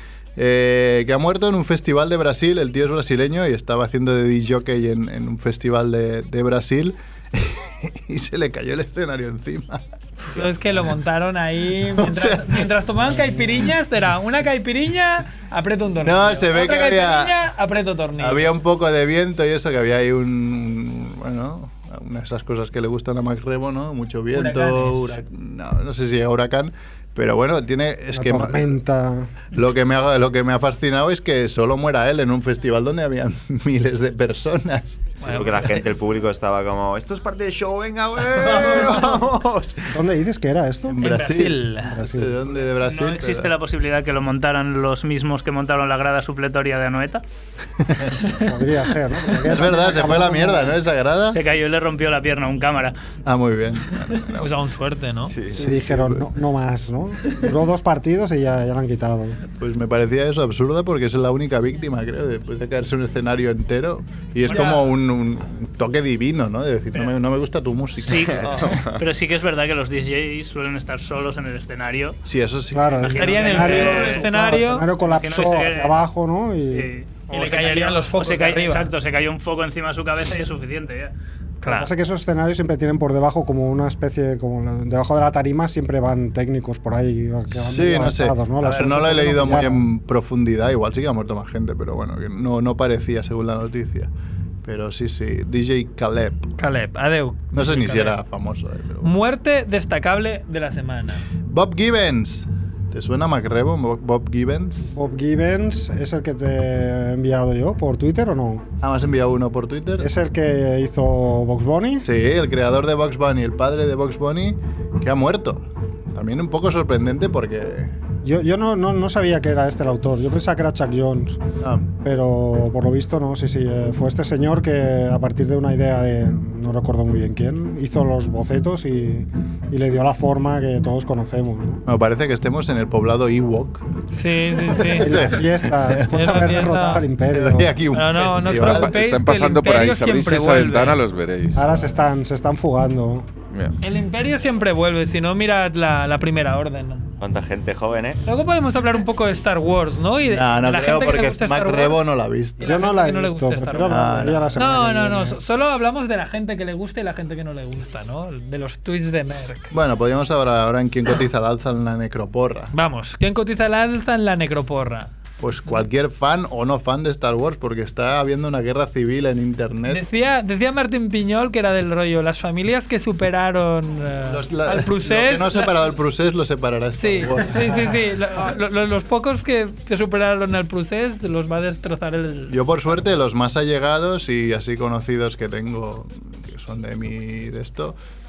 Eh, que ha muerto en un festival de Brasil, el tío es brasileño y estaba haciendo de DJ jockey en, en un festival de, de Brasil y se le cayó el escenario encima. Eso es que lo montaron ahí. Mientras, mientras tomaban caipiriñas, era una caipiriña, aprieto un tornillo. No, se ve Otra que había- caipiriña, aprieto tornillo. Había un poco de viento y eso, que había ahí un. Bueno, una de esas cosas que le gustan a Max Rebo, ¿no? Mucho viento, Huracanes. hurac- no, no sé si huracán, pero bueno, tiene. Es Una que ma- tormenta. lo que, me ha, lo que me ha fascinado es que solo muera él en un festival donde había miles de personas. Bueno, porque la pues, gente, el público estaba como, esto es parte del show, venga, güey. ¡Vamos! ¿Dónde dices que era esto? En Brasil. Brasil. No sé ¿De dónde? De Brasil. no existe pero- la posibilidad que lo montaran los mismos que montaron la grada supletoria de Anoeta. Podría ser, ¿no? Porque Es verdad, se fue a la mierda, ¿no? Esa Ah. grada. Se cayó y le rompió la pierna a un cámara. Ah, muy bien. Pues aún suerte, ¿no? Sí, Y dijeron, no, no más, ¿no? Duró dos partidos y ya, ya lo han quitado. Pues me parecía eso absurdo porque es la única víctima, creo, después de caerse un escenario entero. Y es Bueno. como un, un toque divino, ¿no? De decir, no me, no me gusta tu música. Sí, oh, Ah. pero sí que es verdad que los DJs suelen estar solos en el escenario. Sí, eso sí. Claro, el Estaría en el escenario, escenario. el escenario colapsó Imagino que se- hacia abajo, ¿no? Y Sí. Y O le se caerían cayó- los o focos se de cayó- arriba. Exacto, se cayó un foco encima de su cabeza y es suficiente ya. Lo que pasa es que esos escenarios siempre tienen por debajo como una especie, de- como la- debajo de la tarima siempre van técnicos por ahí. Que van Sí, medio no sé. avanzados, ¿no? La A ver, suerte no lo fue he que leído muy pillaron. en profundidad, igual sí que ha muerto más gente, pero bueno, que no, no parecía según la noticia. Pero sí, sí, DJ Caleb. Caleb, adeu. No sé ni si Caleb. era famoso. eh, pero bueno. Muerte destacable de la semana. Bob Gibbons. ¿Te suena MacRebo, Bob- Bob Gibbons? Bob Gibbons es el que te he enviado yo por Twitter o no? Ah, ¿me has enviado uno por Twitter? Es el que hizo Box Bunny. Sí, el creador de Box Bunny, el padre de Box Bunny, que ha muerto. También un poco sorprendente porque... Yo, yo no, no, no sabía que era este el autor, yo pensaba que era Chuck Jones, ah, pero por lo visto no, sí, sí, eh, fue este señor que a partir de una idea de, no recuerdo muy bien quién, hizo los bocetos y, y le dio la forma que todos conocemos. ¿no? me parece que estemos en el poblado Ewok. Sí, sí, En la sí. fiesta, después Es la de haber fiesta. derrotado al imperio. Hay aquí un Pero no, no festival. son- Veis que el Están pasando por ahí. imperio Si abrís siempre esa vuelve. ventana, los veréis. Ahora se están, se están fugando. Mira. El imperio siempre vuelve, si no, mirad la, la primera orden. Cuánta gente joven, ¿eh? Luego podemos hablar un poco de Star Wars, ¿no? Y de No, no la creo gente que le porque gusta Star Mac Wars. Rebo no la ha visto. Y la Yo no gente la que he no le visto, gusta Star prefiero Wars. hablar de ella la semana No, que no, no. viene. ¿eh? so- Solo hablamos de la gente que le gusta y la gente que no le gusta, ¿no? De los tweets de Merck. Bueno, podríamos hablar ahora en quién cotiza al alza en la necroporra. Vamos, ¿quién cotiza el alza en la necroporra? Pues cualquier fan o no fan de Star Wars, porque está habiendo una guerra civil en internet. Decía, decía Martín Piñol que era del rollo, las familias que superaron eh, Los- la- al lo Prusés. que no ha la- separado el Prusés lo separará Star Sí, Wars. sí, sí, sí. Lo- lo- lo- los pocos que, que superaron al Prusés los va a destrozar el. Yo por suerte los más allegados y así conocidos que tengo, que son de mi de esto,